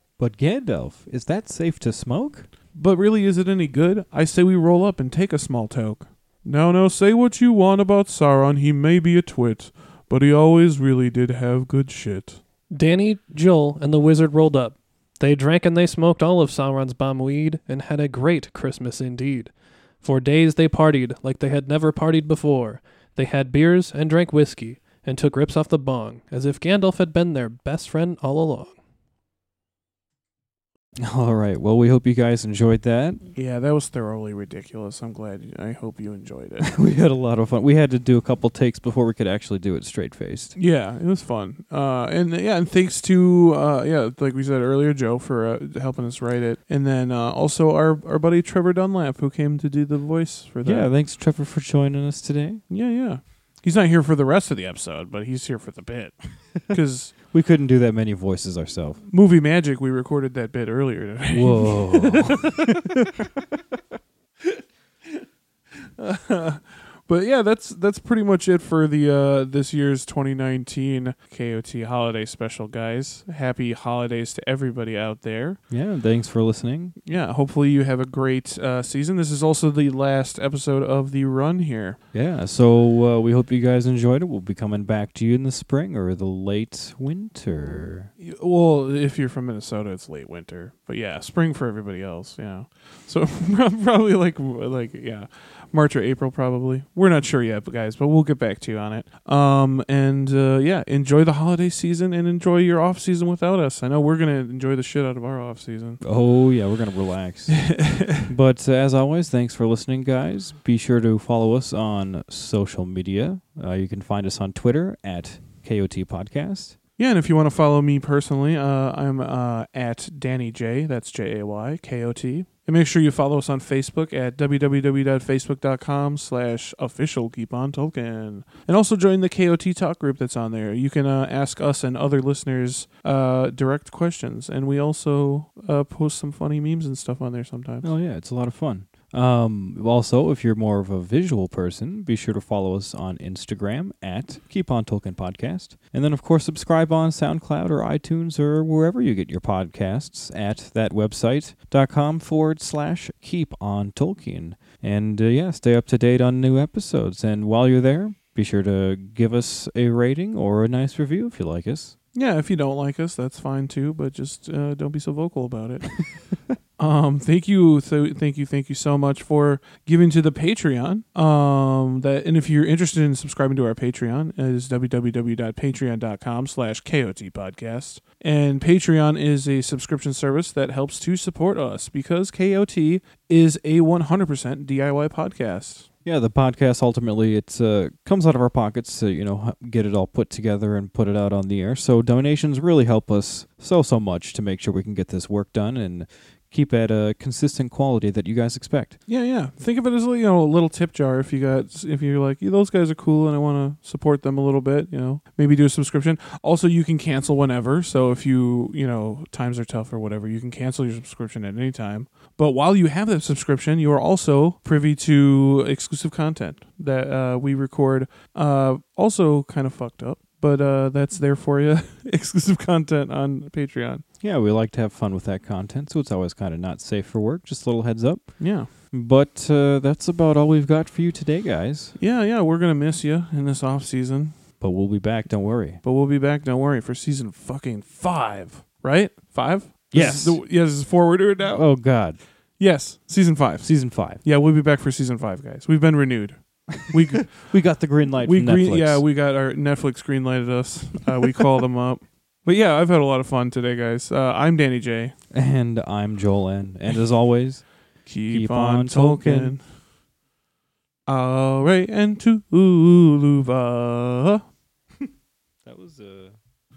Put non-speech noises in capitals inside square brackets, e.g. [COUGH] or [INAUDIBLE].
But Gandalf, is that safe to smoke? But really, is it any good? I say we roll up and take a small toke. Now, now, say what you want about Sauron. He may be a twit, but he always really did have good shit. Danny, Joel, and the wizard rolled up. They drank and they smoked all of Sauron's bomb weed and had a great Christmas indeed. For days they partied like they had never partied before. They had beers and drank whiskey and took rips off the bong, as if Gandalf had been their best friend all along. All right. Well, we hope you guys enjoyed that. [LAUGHS] Yeah, that was thoroughly ridiculous. I'm glad. I hope you enjoyed it. we had a lot of fun. We had to do a couple takes before we could actually do it straight faced. Yeah, it was fun. Uh, and yeah, and thanks to uh, yeah, like we said earlier, Joe for uh, helping us write it, and then uh, also our our buddy Trevor Dunlap who came to do the voice for that. Yeah. Thanks, Trevor, for joining us today. yeah, yeah. He's not here for the rest of the episode, but he's here for the bit [LAUGHS] because We couldn't do that many [LAUGHS] voices ourselves. movie magic. We recorded that bit earlier [LAUGHS] today. Whoa. But yeah, that's that's pretty much it for the uh, this year's 2019 KOT holiday special, guys. Happy holidays to everybody out there. yeah. Thanks for listening. yeah hopefully you have a great uh, season this is also the last episode of the run here Yeah. So uh, we hope you guys enjoyed it. We'll be coming back to you in the spring or the late winter. Y- well if you're from minnesota it's late winter but yeah spring for everybody else yeah so [LAUGHS] probably like like yeah march or april probably we're not sure yet but guys but we'll get back to you on it um and uh, yeah enjoy the holiday season and enjoy your off season without us i know we're gonna enjoy the shit out of our off season Oh, yeah, we're going to relax. but uh, as always, thanks for listening, guys. Be sure to follow us on social media. Uh, you can find us on Twitter at KOT Podcast. Yeah, and if you want to follow me personally, uh, I'm uh, at Danny J. That's J A Y K O T. And make sure you follow us on Facebook at www.facebook.com slash official keep on Tolkien. And also join the KOT talk group that's on there. You can uh, ask us and other listeners uh, direct questions. And we also uh, post some funny memes and stuff on there sometimes. Oh, yeah, it's a lot of fun. Um, also, if you're more of a visual person, be sure to follow us on Instagram at Keep On Tolkien Podcast. And then, of course, subscribe on SoundCloud or iTunes or wherever you get your podcasts at that website.com forward slash Keep On Tolkien. And uh, yeah, stay up to date on new episodes. And while you're there, be sure to give us a rating or a nice review if you like us. Yeah, if you don't like us, that's fine too, but just uh, don't be so vocal about it. [LAUGHS] um, thank you, so thank you, thank you so much for giving to the Patreon. Um, that and if you're interested in subscribing to our Patreon, it is www.patreon.com slash KOT podcast. And Patreon is a subscription service that helps to support us because KOT is a 100% DIY podcast. Yeah, the podcast ultimately it uh, comes out of our pockets to you know h- get it all put together and put it out on the air. So donations really help us so so much to make sure we can get this work done and keep at a consistent quality that you guys expect. Yeah, yeah. Think of it as you know a little tip jar. If you got, if you're like, "Yeah, those guys are cool, and I want to support them a little bit, you know, maybe do a subscription. Also, you can cancel whenever. So if you, you know, times are tough or whatever, you can cancel your subscription at any time. But while you have that subscription, you are also privy to exclusive content that uh, we record. Uh, also, kind of fucked up, but uh, that's there for you. [LAUGHS] exclusive content on Patreon. Yeah, we like to have fun with that content, so it's always kind of not safe for work. Just a little heads up. Yeah. But uh, that's about all we've got for you today, guys. Yeah, yeah, we're going to miss you in this off season. But we'll be back. Don't worry. But we'll be back, don't worry, for season fucking five. Right? Five? This Yes. Is the, yes, is forward or now? Oh God, Yes, season five. Se- season five. Yeah, we'll be back for season five, guys. We've been renewed. [LAUGHS] We We got the green light we from green, Netflix. yeah, we got our Netflix green lighted us. Uh, we called them up. But yeah, I've had a lot of fun today, guys. Uh, I'm Danny J. and I'm Joel N. And as always. Keep, Keep on, on Tolkien. All right, and Tuluva. That was a